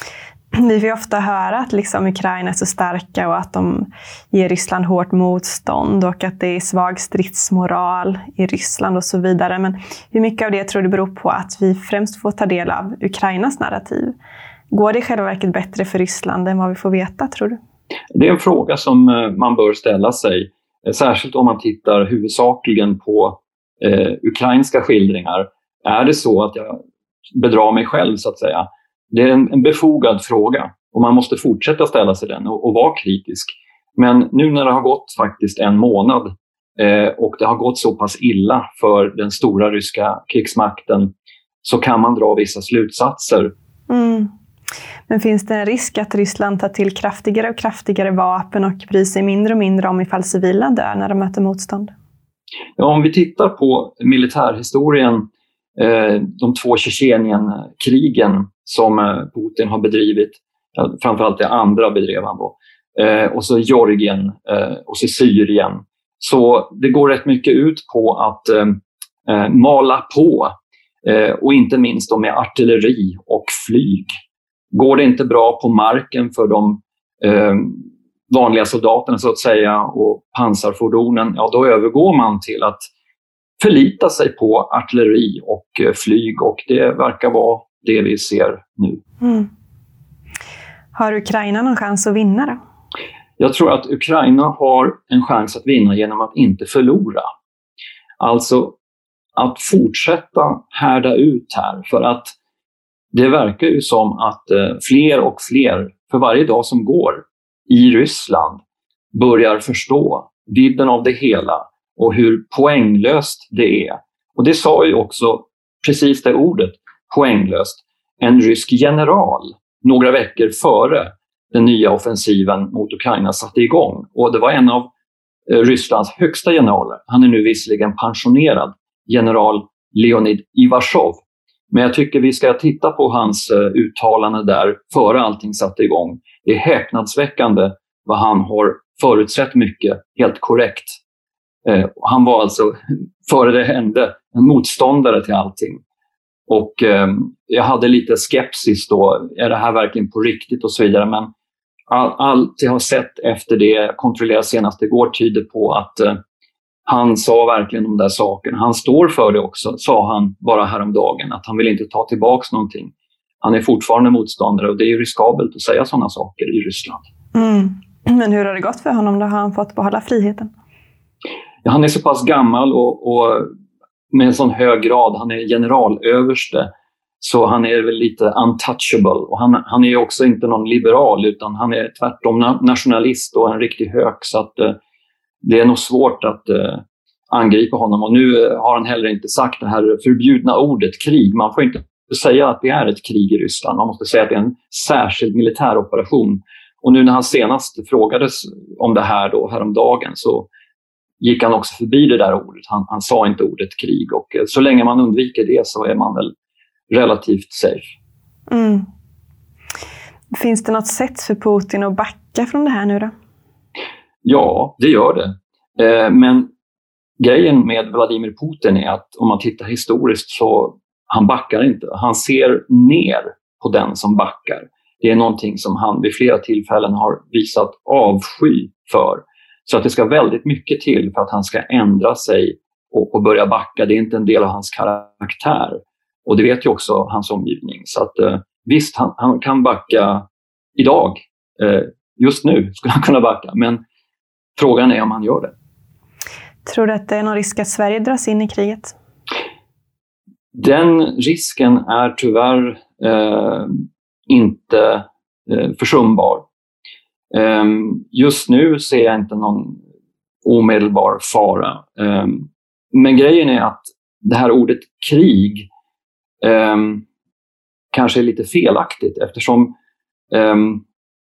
Vi får ofta höra att liksom Ukraina är så starka och att de ger Ryssland hårt motstånd och att det är svag stridsmoral i Ryssland och så vidare. Men hur mycket av det tror du beror på att vi främst får ta del av Ukrainas narrativ? Går det i själva verket bättre för Ryssland än vad vi får veta, tror du? Det är en fråga som eh, man bör ställa sig. Särskilt om man tittar huvudsakligen på eh, ukrainska skildringar. Är det så att jag bedrar mig själv, så att säga? Det är en, en befogad fråga och man måste fortsätta ställa sig den och, och vara kritisk. Men nu när det har gått faktiskt en månad eh, och det har gått så pass illa för den stora ryska krigsmakten så kan man dra vissa slutsatser. Mm. Men finns det en risk att Ryssland tar till kraftigare och kraftigare vapen och bryr sig mindre och mindre om ifall civila dör när de möter motstånd? Ja, om vi tittar på militärhistorien, eh, de två Tjetjenienkrigen som eh, Putin har bedrivit, framförallt det andra bedrev han då, eh, och så Georgien och så Syrien. Så det går rätt mycket ut på att mala på och inte minst med artilleri och flyg. Går det inte bra på marken för de eh, vanliga soldaterna så att säga och pansarfordonen, ja då övergår man till att förlita sig på artilleri och eh, flyg och det verkar vara det vi ser nu. Mm. Har Ukraina någon chans att vinna då? Jag tror att Ukraina har en chans att vinna genom att inte förlora. Alltså att fortsätta härda ut här för att det verkar ju som att eh, fler och fler, för varje dag som går, i Ryssland börjar förstå vidden av det hela och hur poänglöst det är. Och det sa ju också precis det ordet, poänglöst, en rysk general några veckor före den nya offensiven mot Ukraina satte igång. Och det var en av eh, Rysslands högsta generaler. Han är nu visserligen pensionerad, general Leonid Ivashov. Men jag tycker vi ska titta på hans eh, uttalande där före allting satte igång. Det är häpnadsväckande vad han har förutsett mycket, helt korrekt. Eh, han var alltså, före det hände, en motståndare till allting. Och eh, jag hade lite skepsis då, är det här verkligen på riktigt och så vidare. Men all, allt jag har sett efter det, jag kontrollerade senast igår, tyder på att eh, han sa verkligen de där sakerna. Han står för det också, sa han bara häromdagen, att han vill inte ta tillbaks någonting. Han är fortfarande motståndare och det är riskabelt att säga sådana saker i Ryssland. Mm. Men hur har det gått för honom då? Har han fått behålla friheten? Ja, han är så pass gammal och, och med en sån hög grad. Han är generalöverste. Så han är väl lite untouchable. Och han, han är också inte någon liberal utan han är tvärtom nationalist och en riktig hök. Så att, eh, det är nog svårt att eh, angripa honom. Och nu eh, har han heller inte sagt det här förbjudna ordet krig. Man får inte säga att det är ett krig i Ryssland. Man måste säga att det är en särskild militär operation. Och nu när han senast frågades om det här då, häromdagen så gick han också förbi det där ordet. Han, han sa inte ordet krig och eh, så länge man undviker det så är man väl relativt safe. Mm. Finns det något sätt för Putin att backa från det här nu då? Ja, det gör det. Eh, men grejen med Vladimir Putin är att om man tittar historiskt så han backar inte. Han ser ner på den som backar. Det är någonting som han vid flera tillfällen har visat avsky för. Så att det ska väldigt mycket till för att han ska ändra sig och, och börja backa. Det är inte en del av hans karaktär. Och det vet ju också hans omgivning. Så att, eh, visst, han, han, kan backa idag. Eh, just nu skulle han kunna backa, men frågan är om han gör det. Tror du att det är någon risk att Sverige dras in i kriget? Den risken är tyvärr eh, inte eh, försumbar. Eh, just nu ser jag inte någon omedelbar fara. Eh, men grejen är att det här ordet krig eh, kanske är lite felaktigt eftersom eh,